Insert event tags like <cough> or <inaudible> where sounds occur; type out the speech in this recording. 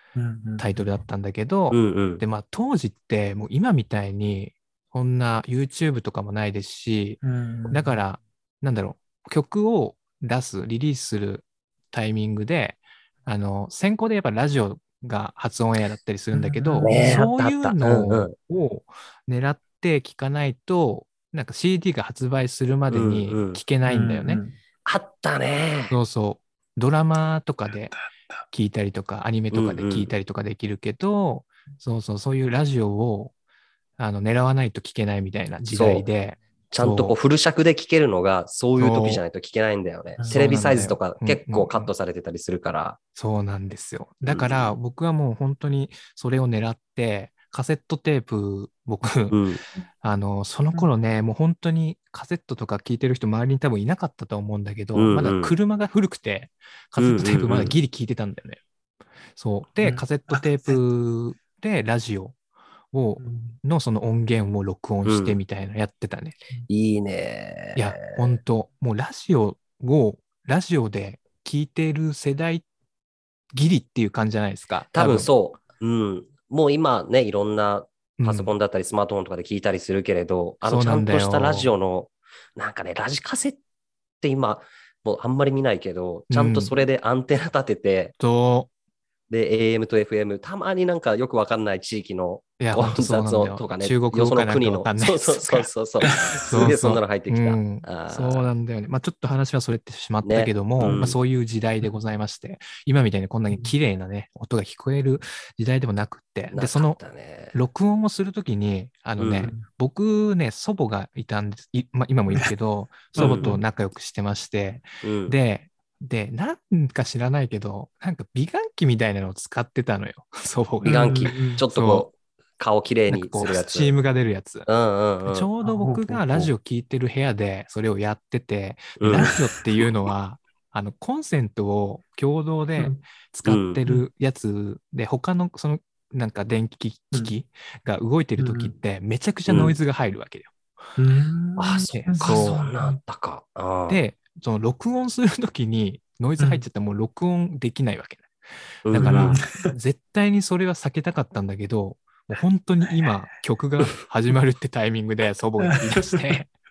うんうんタイトルだったんだけど、うんうん。で、まあ当時ってもう今みたいにこんな YouTube とかもないですし、うんだから、なんだろう、曲を出す、リリースするタイミングで、あの、先行でやっぱラジオが発音エアだったりするんだけど、うんねえそういうあったあのを狙って聞かないと、なんか CD が発売するまでにうんうん聞けないんだよね。うんうんあったね。そうそう。ドラマとかあっでたあった聞いたりとか、アニメとかで聞いたりとかできるけど、そうそう、そういうラジオをあの狙わないと聞けないみたいな時代で、ちゃんとこうフル尺で聞けるのが、そういう時じゃないと聞けないんだよねそう。テレビサイズとかそうなんだよ結構カットされてたりするから。そうなんですよ。だからうん僕はもう本当にそれを狙って、カセットテープ、僕、うん。あの、その頃ね、もう本当にカセットとか聞いてる人周りに多分いなかったと思うんだけど、うんうんまだ車が古くて、カセットテープまだギリ聞いてたんだよね。そう。で、うんカセットテープでラジオをのその音源を録音してみたいなやってたね。いいね。いや、ほんと、もうラジオを、ラジオで聞いてる世代ギリっていう感じじゃないですか。多分そう。うん。もう今ね、いろんなうパソコン、ンだったりスマートフォンとかで聞いたりするけれど、あのそうちゃなんんだよとしたラジオの、なんかね、ラジカセって今、もうあんまり見ないけど、ちゃんとそれでアンテナ立てて、と、で、AM と FM、たまになんかよくわかんない地域のいや、こう本当そうなんだ雑音よ。とかね、中国語よそかのなん国かのわかんないそうやつそうそうそうそう。うすげえそんなの入ってきた。うんあーそうなんだよね。まあちょっと話はそれってしまったけども、ねうんまあ、そういう時代でございまして、今みたいにこんなに綺麗なね、音が聞こえる時代でもなくって、で、そなのかったね録音をするときに、あのね、うん僕ね、祖母がいたんです、いまあ、今もいるけ <laughs> ど、祖母と仲良くしてまして、うんで、で、なんか知らないけど、なんか美顔器みたいなのを使ってたのよ、 <laughs> 祖母が。美顔器うんちょっとこう、顔きれいなんにかすこう、るスやつ。チームが出るやつ。うんうんうんちょうど僕がラジオ聞いてる部屋でそれをやってて、うんラジオっていうのは、 <laughs> あの、コンセントを共同うでん使ってるやつで、他のその、なんか電気機器が動いてる時って、めちゃくちゃノイズが入るわけよ。うんあ、そっか、そうそんなんあったか。あー、で、その録音する時にノイズ入っちゃったらもう録音できないわけだ。うんだからうん、絶対にそれは避けたかったんだけど、もう本当に今、曲が始まるってタイミングで祖母が言い出して、